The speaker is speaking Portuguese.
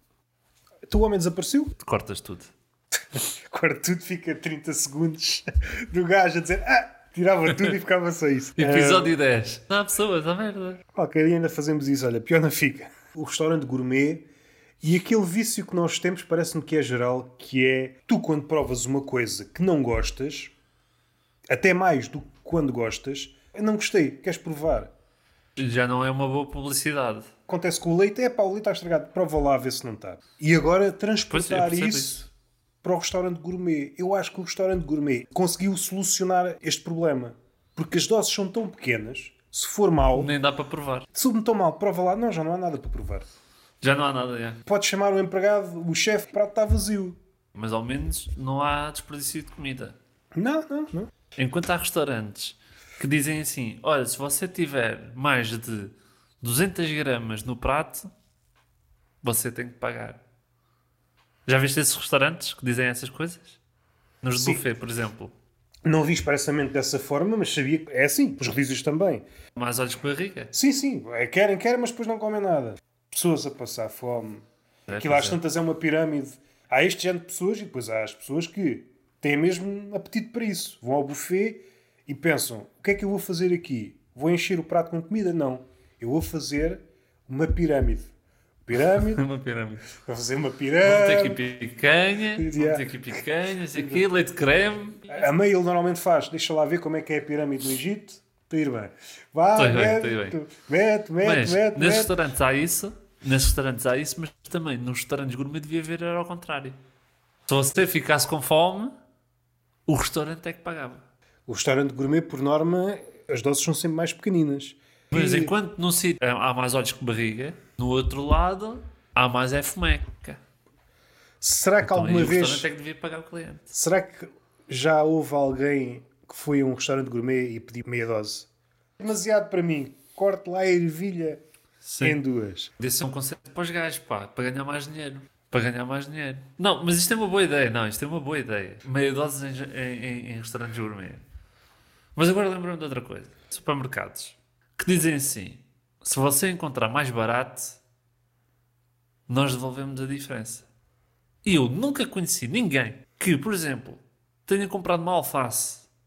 Tu, o homem desapareceu, Cortas tudo. agora tudo fica 30 segundos do gajo a dizer ah, tirava tudo e ficava só isso. Episódio 10. Não há É. Tá, pessoas, à merda. Ah, qualquer dia ainda fazemos isso, olha, pior não fica. O restaurante gourmet e aquele vício que nós temos parece-me que é geral, que é tu quando provas uma coisa que não gostas, até mais do que quando gostas, eu não gostei, queres provar? Já não é uma boa publicidade. acontece com o leite é pá, o leite está estragado, prova lá a ver se não está. E agora transportar Pois é, eu isso, percebo para o restaurante gourmet. Eu acho que o restaurante gourmet conseguiu solucionar este problema. Porque as doses são tão pequenas, se for mal, Nem dá para provar. se me tão mal, prova lá, não, já não há nada para provar. Já não há nada, já. Pode chamar o empregado, o chefe, o prato está vazio. Mas ao menos não há desperdício de comida. Não, não, não. Enquanto há restaurantes que dizem assim: olha, se você tiver mais de 200 gramas no prato, você tem que pagar. Já viste esses restaurantes que dizem essas coisas? Nos de Sim. buffet, por exemplo. Não vi expressamente dessa forma, mas sabia que é assim, os rodízios também. Mais olhos com barriga. Sim, sim, é, querem, querem, mas depois não comem nada. Pessoas a passar fome. É, Aquilo às pois é. tantas é uma pirâmide. Há este género de pessoas e depois há as pessoas que têm mesmo apetite para isso. Vão ao buffet e pensam: o que é que eu vou fazer aqui? Vou encher o prato com comida? Não. Eu vou fazer uma pirâmide. Pirâmide, Uma pirâmide. vou fazer uma Vamos ter aqui pirâmide. picanha, vamos Yeah. ter aqui picanha, não sei o quê, leite de creme. A mãe ele normalmente faz: deixa lá ver como é que é a pirâmide no Egito. Está a ir bem. Vá, Tá a ir bem, mete, tá a ir bem. mete, mete, Mas mete, nesses mete. restaurantes há isso, nesses restaurantes há isso, mas também nos restaurantes gourmet devia haver era ao contrário. Se você ficasse com fome, o restaurante é que pagava. O restaurante gourmet, por norma, as doses são sempre mais pequeninas. Mas E- enquanto num sítio há mais olhos que barriga, no outro lado há mais é fomeca. Será que Então, aí alguma o vez. restaurante é que devia pagar o cliente. Será que já houve alguém que foi a um restaurante gourmet e pediu meia dose? Demasiado para mim. Corte lá a ervilha em duas. Desse é um conceito para os gajos, pá, para ganhar mais dinheiro. Para ganhar mais dinheiro. Não, mas isto é uma boa ideia. Não, isto é uma boa ideia. Meia dose em, em- em- em restaurantes gourmet. Mas agora lembro-me de outra coisa. Supermercados. Que dizem assim, se você encontrar mais barato, nós devolvemos a diferença. E eu nunca conheci ninguém que, por exemplo, tenha comprado uma alface